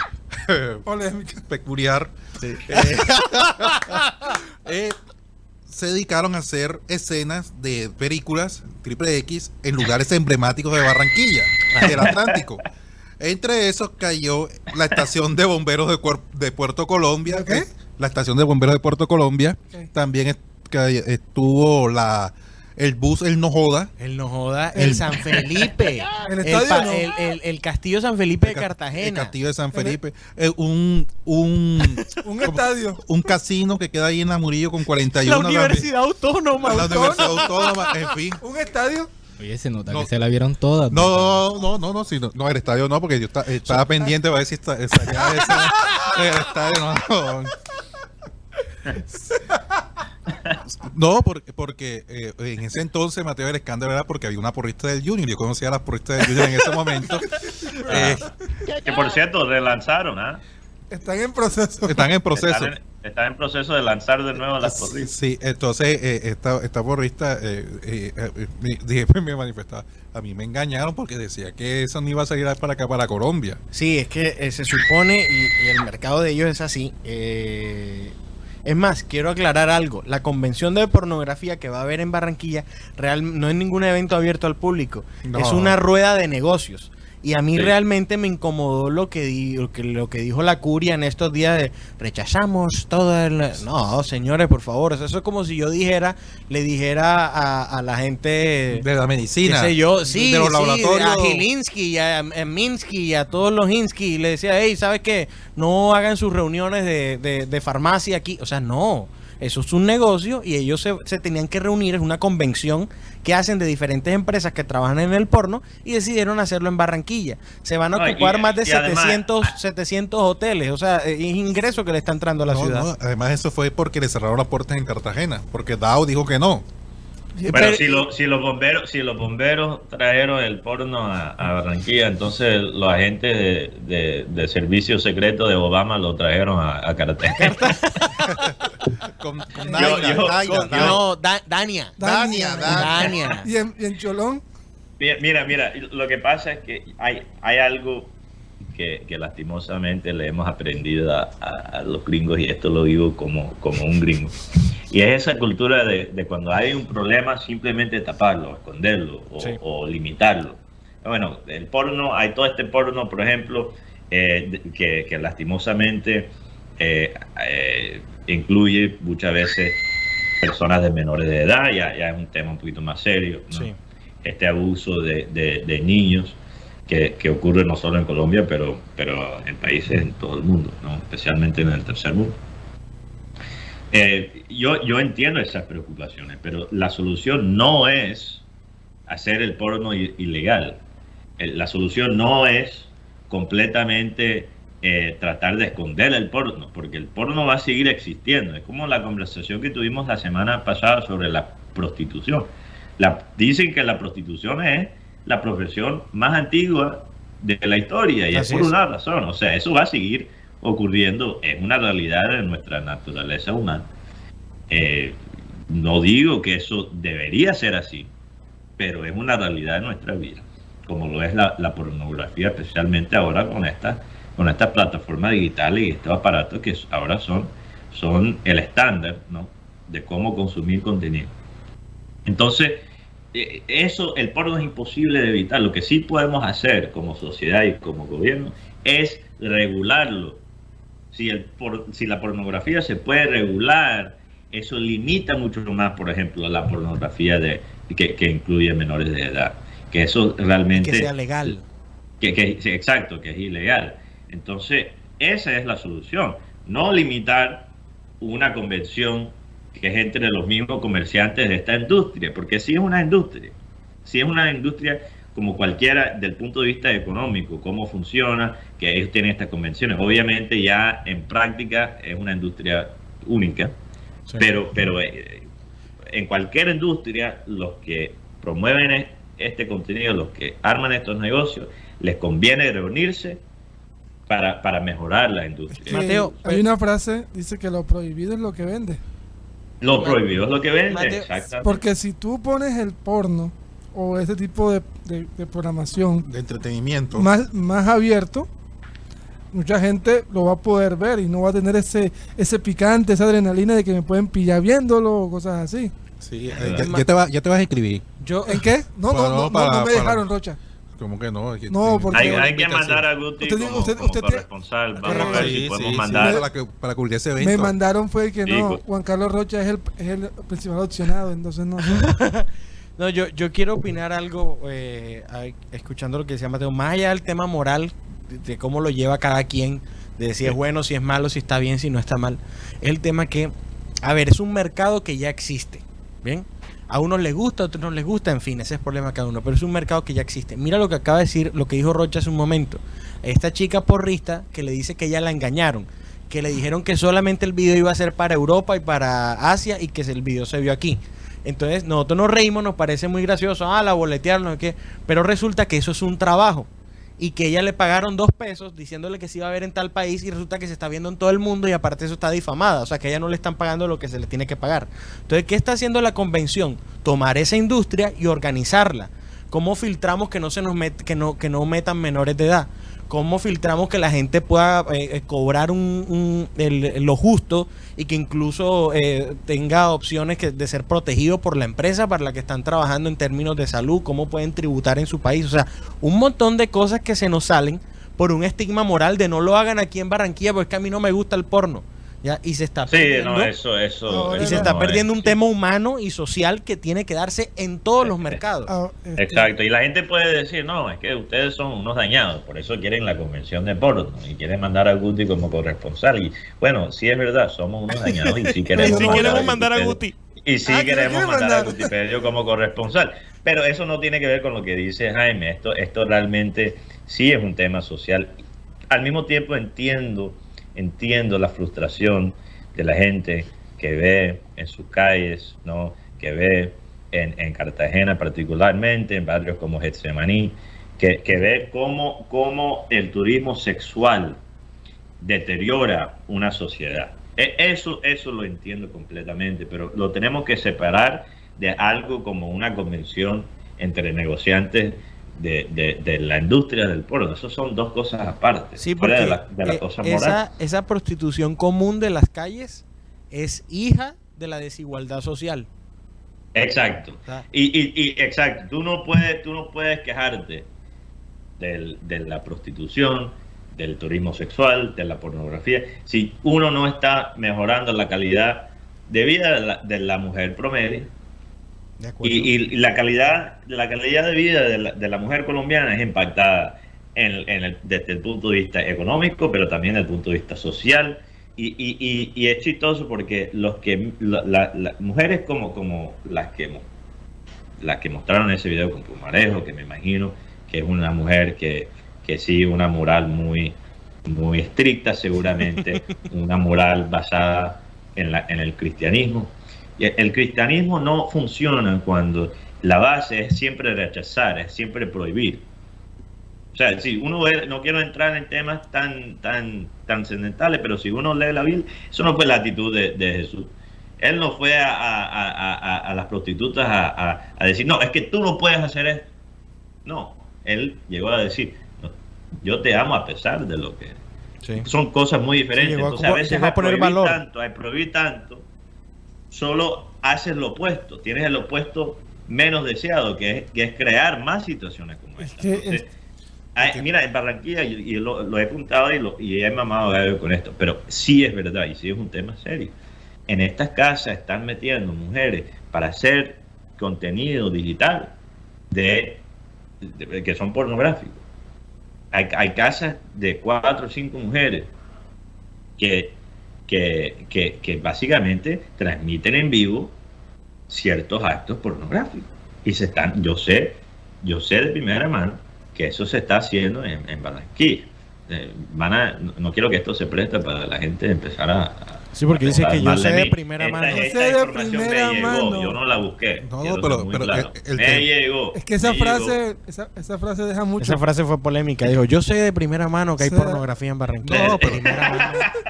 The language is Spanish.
eh, Polémica. peculiar Eh, eh, se dedicaron a hacer escenas de películas triple X en lugares emblemáticos de Barranquilla del Atlántico. Entre esos cayó la estación de bomberos de, Cuer- de Puerto Colombia ¿La qué? eh, la estación de bomberos de Puerto Colombia. También que estuvo la el bus el no joda El no joda, el San Felipe. ¿El el, estadio pa- no? el- el- el castillo San Felipe de el ca- Cartagena. el castillo de San Felipe eh, un un Un como- estadio. un casino que queda ahí en la Murillo con 41 la. Universidad Autónoma. la Universidad Autónoma en fin Un estadio. Oye, se nota No. que se la vieron todas. No, no, no, no, sí, no, no, el estadio no, porque yo esta- estaba pendiente para ver si está, el estadio, no, no. Porque, porque eh, en ese entonces Mateo del escándalo era porque había una porrista del Junior. Yo conocía a las porristas del Junior en ese momento. Eh, Que por cierto, relanzaron, ¿ah? Están en proceso. están en proceso. Están en, están en proceso de lanzar de nuevo las porristas. Sí, entonces eh, esta, esta porrista eh, eh, eh, me, dije, me manifestaba. A mí me engañaron porque decía que eso no iba a salir para acá, para Colombia. Sí, es que eh, se supone, y, y el mercado de ellos es así. eh, es más, quiero aclarar algo. La convención de pornografía que va a haber en Barranquilla real, no es ningún evento abierto al público. No. Es una rueda de negocios. Y a mí Sí. realmente me incomodó lo que, di- lo que lo que dijo la curia en estos días de rechazamos todo el... No, señores, por favor. Eso es como si yo dijera, le dijera a, a la gente... De la medicina. sé yo, sí, de los sí, laboratorios. a Gilinski y a, a Minsky y a todos los Hinsky y le decía, hey, ¿sabes qué? No hagan sus reuniones de, de- de farmacia aquí. O sea, no. Eso es un negocio y ellos se, se tenían que reunir, es una convención que hacen de diferentes empresas que trabajan en el porno y decidieron hacerlo en Barranquilla. Se van a y- ocupar más de y además- 700, 700 hoteles, o sea, es ingreso que le está entrando a la No, ciudad. no, además eso fue porque le cerraron las puertas en Cartagena, porque Dow dijo que no. Bueno, Pero- si, lo- si los bomberos si los bomberos trajeron el porno a, a Barranquilla, entonces los agentes de, de, de servicio secreto de Obama lo trajeron a, a Cartagena. Con, con Yo- yo- con- Daina. no, Da- Dania. Dania, Dania. Dania. Y en, y en Cholón. Mira, mira, mira, lo que pasa es que hay, hay algo que, que lastimosamente le hemos aprendido a, a- a los gringos, y esto lo digo como, como un gringo, y es esa cultura de, de cuando hay un problema simplemente taparlo, esconderlo o, Sí. o limitarlo. Bueno, el porno, hay todo este porno, por ejemplo, eh, que, que lastimosamente eh, eh, incluye muchas veces personas de menores de edad, ya, ya es un tema un poquito más serio. ¿no? Sí. este abuso de, de- de niños que, ocurre no solo en Colombia, pero, pero en países en todo el mundo, ¿no? especialmente en el tercer mundo. Eh, yo, yo entiendo esas preocupaciones, pero la solución no es hacer el porno ilegal. El- La solución no es completamente eh, tratar de esconder el porno, porque el porno va a seguir existiendo. Es como la conversación que tuvimos la semana pasada sobre la prostitución. Dicen que la prostitución es la profesión más antigua de la historia y es por es. una razón. O sea, eso va a seguir ocurriendo, es una realidad de nuestra naturaleza humana. Eh, no digo que eso debería ser así, pero es una realidad de nuestra vida, como lo es la, la pornografía, especialmente ahora con esta con estas plataformas digitales y estos aparatos que ahora son, son el estándar ¿no? de cómo consumir contenido. Entonces, eso, el porno es imposible de evitar. Lo que sí podemos hacer como sociedad y como gobierno es regularlo. Si, el, si la pornografía se puede regular, eso limita mucho más, por ejemplo, la pornografía de, que, incluye menores de edad. Que eso realmente... Que sea legal. Que, que, exacto, que es ilegal. Entonces, esa es la solución. No limitar una convención que es entre los mismos comerciantes de esta industria, porque si es una industria, si es una industria como cualquiera del punto de vista económico, cómo funciona, que ellos tienen estas convenciones. Obviamente ya en práctica es una industria única, pero, pero eh, en cualquier industria los que promueven este contenido, los que arman estos negocios, les conviene reunirse para, para mejorar la industria. Mateo, hay una frase, dice que lo prohibido es lo que vende. Lo prohibido es lo que vende, exactamente. Porque si tú pones el porno o ese tipo de, programación de entretenimiento más, más abierto, mucha gente lo va a poder ver y no va a tener ese ese picante, esa adrenalina de que me pueden pillar viéndolo o cosas así. Sí, eh, ya, te va, ya te vas a escribir. Yo, ¿En qué? No, no, no, no, me dejaron, Rocha. ¿Cómo que no? no, porque hay, que mandar a Guti usted, como, usted, usted, responsable. Vamos a ver si podemos mandar. para, para, cubrir ese evento. Me mandaron fue que no, Juan Carlos Rocha es el, es el principal opcionado, entonces no. no, yo, yo quiero opinar algo, eh, escuchando lo que decía Mateo, más allá del tema moral, de, cómo lo lleva cada quien, de si es bueno, si es malo, si está bien, si no está mal, es el tema que, a ver, es un mercado que ya existe, ¿bien? A unos les gusta, a otros no les gusta, en fin, ese es el problema de cada uno, pero es un mercado que ya existe. Mira lo que acaba de decir, lo que dijo Rocha hace un momento. Esta chica porrista que le dice que ya la engañaron, que le dijeron que solamente el video iba a ser para Europa y para Asia y que el video se vio aquí. Entonces nosotros nos reímos, nos parece muy gracioso, ah, la boletear, no qué, pero resulta que eso es un trabajo y que ella le pagaron dos pesos diciéndole que se iba a ver en tal país y resulta que se está viendo en todo el mundo y aparte eso está difamada, o sea que ella no le están pagando lo que se le tiene que pagar. Entonces, ¿qué está haciendo la convención? Tomar esa industria y organizarla. ¿Cómo filtramos que no se nos que no que no metan menores de edad? Cómo filtramos que la gente pueda eh, eh, cobrar un, lo justo y que incluso eh, tenga opciones que, de ser protegido por la empresa para la que están trabajando en términos de salud, cómo pueden tributar en su país, o sea, un montón de cosas que se nos salen por un estigma moral de no lo hagan aquí en Barranquilla porque es que a mí no me gusta el porno. ¿Ya? Y se está perdiendo, eso, eso, y se está perdiendo un tema humano y social que tiene que darse en todos los mercados. Ah, este, Exacto, y la gente puede decir, no, es que ustedes son unos dañados, por eso quieren la convención de porno y quieren mandar a Guti como corresponsal. Y bueno, sí es verdad, somos unos dañados y sí queremos, mandar, a Guti. Y sí ah, queremos mandar, a Guti Pedro como corresponsal. Pero eso no tiene que ver con lo que dice Jaime, esto, esto realmente sí es un tema social. Al mismo tiempo entiendo entiendo la frustración de la gente que ve en sus calles, ¿no? que ve en, Cartagena particularmente, en barrios como Getsemaní, que, que ve cómo, cómo el turismo sexual deteriora una sociedad. E, eso, eso lo entiendo completamente, pero lo tenemos que separar de algo como una convención entre negociantes de, la industria del porno. Eso son dos cosas aparte. Sí, porque de la, eh, cosa moral. Esa, prostitución común de las calles es hija de la desigualdad social. Exacto. y, exacto. Tú no puedes, tú no puedes quejarte de la prostitución, del turismo sexual, de la pornografía, si uno no está mejorando la calidad de vida de la mujer promedio y, la calidad la calidad de vida de la, mujer colombiana es impactada en, desde el punto de vista económico, pero también desde el punto de vista social. Y, es chistoso porque los que las mujeres como, como las que las que mostraron ese video con Pumarejo, que me imagino que es una mujer que, que sigue una moral muy, muy estricta, seguramente, una moral basada en, la, en el cristianismo el cristianismo no funciona cuando la base es siempre rechazar, es siempre prohibir. O sea, si uno no quiero entrar en temas tan, tan trascendentales, pero si uno lee la Biblia, eso no fue la actitud de, Jesús. Él no fue a, las prostitutas a, decir, no, es que tú no puedes hacer esto. No, él llegó a decir, yo te amo a pesar de lo que Sí. Son cosas muy diferentes. Sí, llegó a Entonces, a veces a prohibir valor. tanto, al prohibir tanto, solo haces lo opuesto. Tienes el opuesto menos deseado, que es, que es crear más situaciones como Es esta. Entonces, mira, en Barranquilla, y, y lo, lo he contado y, lo, y he mamado con esto, pero sí es verdad y sí es un tema serio. En estas casas están metiendo mujeres para hacer contenido digital de, de- que son pornográficos. Hay, hay casas de cuatro o cinco mujeres que, que, que, que básicamente transmiten en vivo ciertos actos pornográficos. Y se están, yo sé, yo sé de primera mano que eso se está haciendo en, en Barranquilla. Eh, van a, no, no quiero que esto se preste para la gente empezar a... a- Sí, porque a dice que yo sé de primera mano. Esta, Yo sé de primera me llegó, mano. yo no la busqué. No, pero- pero claro. el- el me tema- llegó. Es que esa frase, esa, esa frase deja mucho. Esa frase fue polémica. Dijo, yo sé de primera mano que hay pornografía en Barranquilla. No, De pero- primera mano.